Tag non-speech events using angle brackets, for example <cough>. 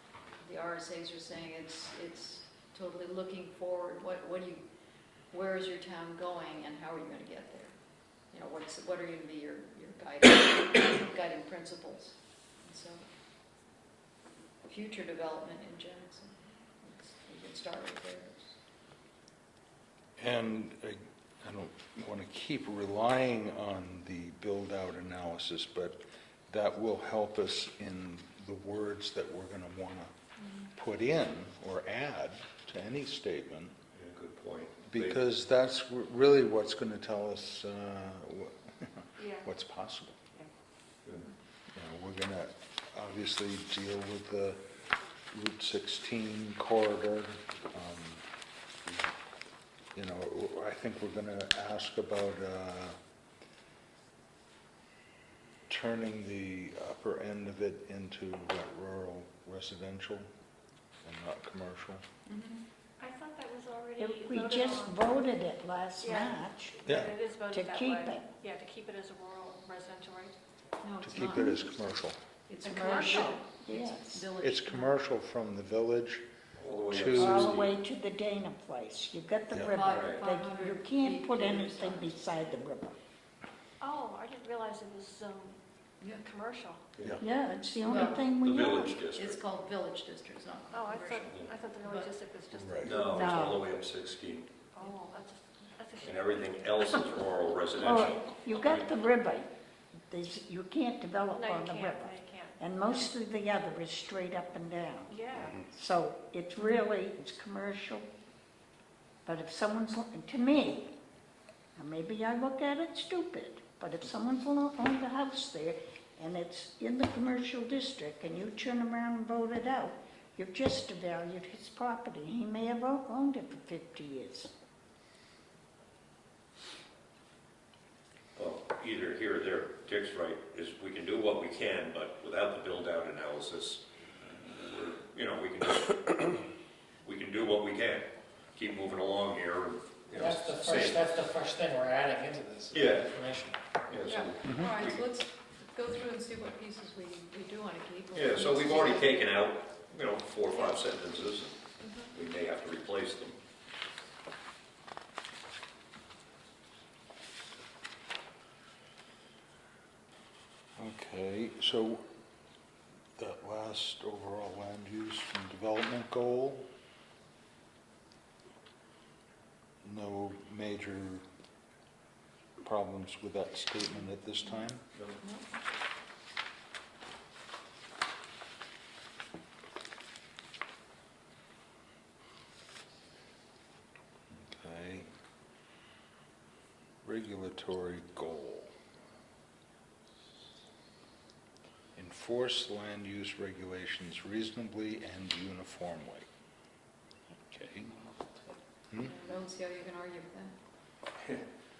the RSAs are saying, it's, it's totally looking forward, what, what do you, where is your town going and how are you gonna get there? You know, what's, what are gonna be your, your guiding, guiding principles? And So, future development in Jackson, It's- you can start with there. And I I don't want to keep relying on the build-out analysis, but that will help us in the words that we're going to want to put in or add to any statement, Yeah, Good point. They- because that's r- really what's going to tell us uh, wha- <laughs> Yeah. what's possible. yeah, You know, We're going to obviously deal with the Route 16 corridor. um, You know, I think we're going to ask about uh, turning the upper end of it into what, rural residential and not commercial. Mm-hmm. I thought that was already It- We voted just on. voted it last Yeah. March. Yeah, It is to voted that keep way. it. Yeah, to keep it as a rural residential, right? No, to it's keep not. it as commercial. It's A commercial. commercial. Yes. Village. It's commercial from the village. All the way To- up. to All the 60. way to the Dana place. You've got the Yeah. river, Right. but you 500 can't feet put to the anything side. beside the river. Oh, I didn't realize it was, um, Yeah. commercial. Yeah. Yeah, it's the Well, only thing The we village know. It's district. called village districts, not Oh, I commercial. thought, I thought the village district was just, Right. No, it's all No. the way up 16, oh, that's, that's a shame. and everything else is rural Oh, residential. you've got the river. There's, you can't develop No, you on can't, the no, river. you can't. And most of the other is straight up and down. Yeah, So it's really, it's commercial, but if someone's, looking to me, and maybe I look at it stupid, but if someone's lo- owned a house there and it's in the commercial district and you turn around and vote it out, you've just devalued his property. He may have o- owned it for 50 years. Well, either here or there, Dick's right, is we can do what we can, but without the build-out analysis, we're- you know, we can, just- we can do what we can, keep moving along here, and, you know, That's the first, save. that's the first thing we're adding into this. Yeah. Information. Yeah, so- Yeah, all right, so let's go through and see what pieces we, we do want to keep. Yeah, so we've already taken out, you know, four or five sentences, Mm-hmm. we may have to replace them. Okay, so that last overall land use and development goal, no major problems with that statement at this time? Okay. Regulatory goal. Enforce land use regulations reasonably and uniformly. Okay, I don't see how you can argue with that.